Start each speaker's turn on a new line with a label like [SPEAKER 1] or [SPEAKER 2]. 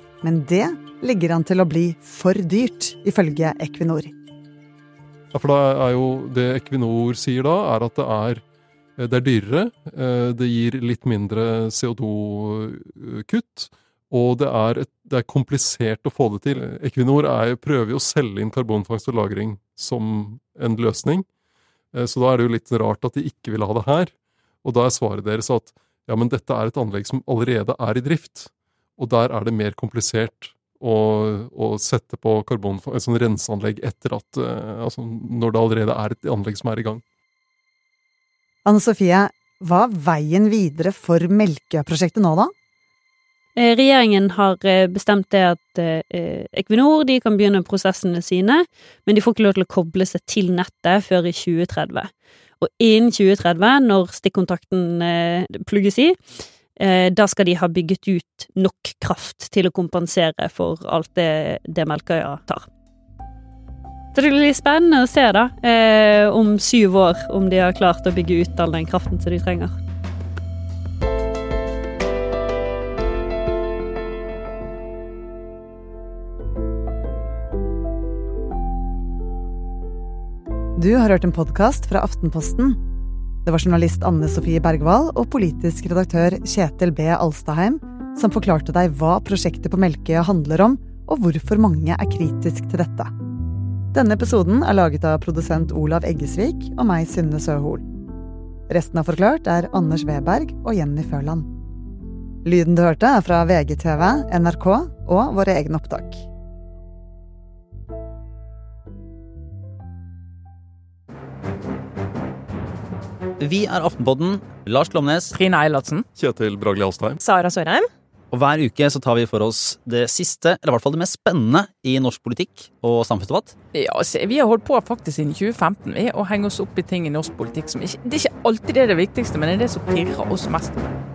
[SPEAKER 1] Men det ligger an til å bli for dyrt, ifølge Equinor.
[SPEAKER 2] Ja, for da er jo Det Equinor sier da, er at det er, det er dyrere. Eh, det gir litt mindre CO2-kutt. Og det er, et, det er, komplisert å få det til. Equinor er, prøver jo å selge inn karbonfangst og -lagring som en løsning. Eh, så da er det jo litt rart at de ikke vil ha det her. Og da er svaret deres at ja, men dette er et anlegg som allerede er i drift. Og der er det mer komplisert å, å sette på karbon, et sånn renseanlegg etter at uh, Altså når det allerede er et anlegg som er i gang.
[SPEAKER 1] Anne Sofie, hva er veien videre for Melkøya-prosjektet nå, da?
[SPEAKER 3] Eh, regjeringen har eh, bestemt det at Equinor de kan begynne prosessene sine, men de får ikke lov til å koble seg til nettet før i 2030. Og innen 2030, når stikkontakten eh, plugges i, eh, da skal de ha bygget ut nok kraft til å kompensere for alt det, det Melkøya tar. Så det blir spennende å se, da, eh, om syv år, om de har klart å bygge ut all den kraften som de trenger.
[SPEAKER 1] Du har hørt en podkast fra Aftenposten. Det var journalist Anne Sofie Bergwall og politisk redaktør Kjetil B. Alstaheim som forklarte deg hva prosjektet på Melkøya handler om, og hvorfor mange er kritisk til dette. Denne episoden er laget av produsent Olav Eggesvik og meg, Synne Søhol. Resten av Forklart er Anders Weberg og Jenny Førland. Lyden du hørte, er fra VGTV, NRK og våre egne opptak.
[SPEAKER 4] Vi er Aftenpodden. Lars Glomnes.
[SPEAKER 5] Trine Eilertsen.
[SPEAKER 2] Kjetil Bragli Alstheim.
[SPEAKER 5] Sara Sørheim.
[SPEAKER 4] Og hver uke så tar vi for oss det siste, eller i hvert fall det mest spennende i norsk politikk og samfunnsdebatt.
[SPEAKER 5] Ja, se, Vi har holdt på faktisk siden 2015 vi, å henge oss opp i ting i norsk politikk som ikke Det er ikke alltid det er det viktigste, men det er det som pirrer oss mest.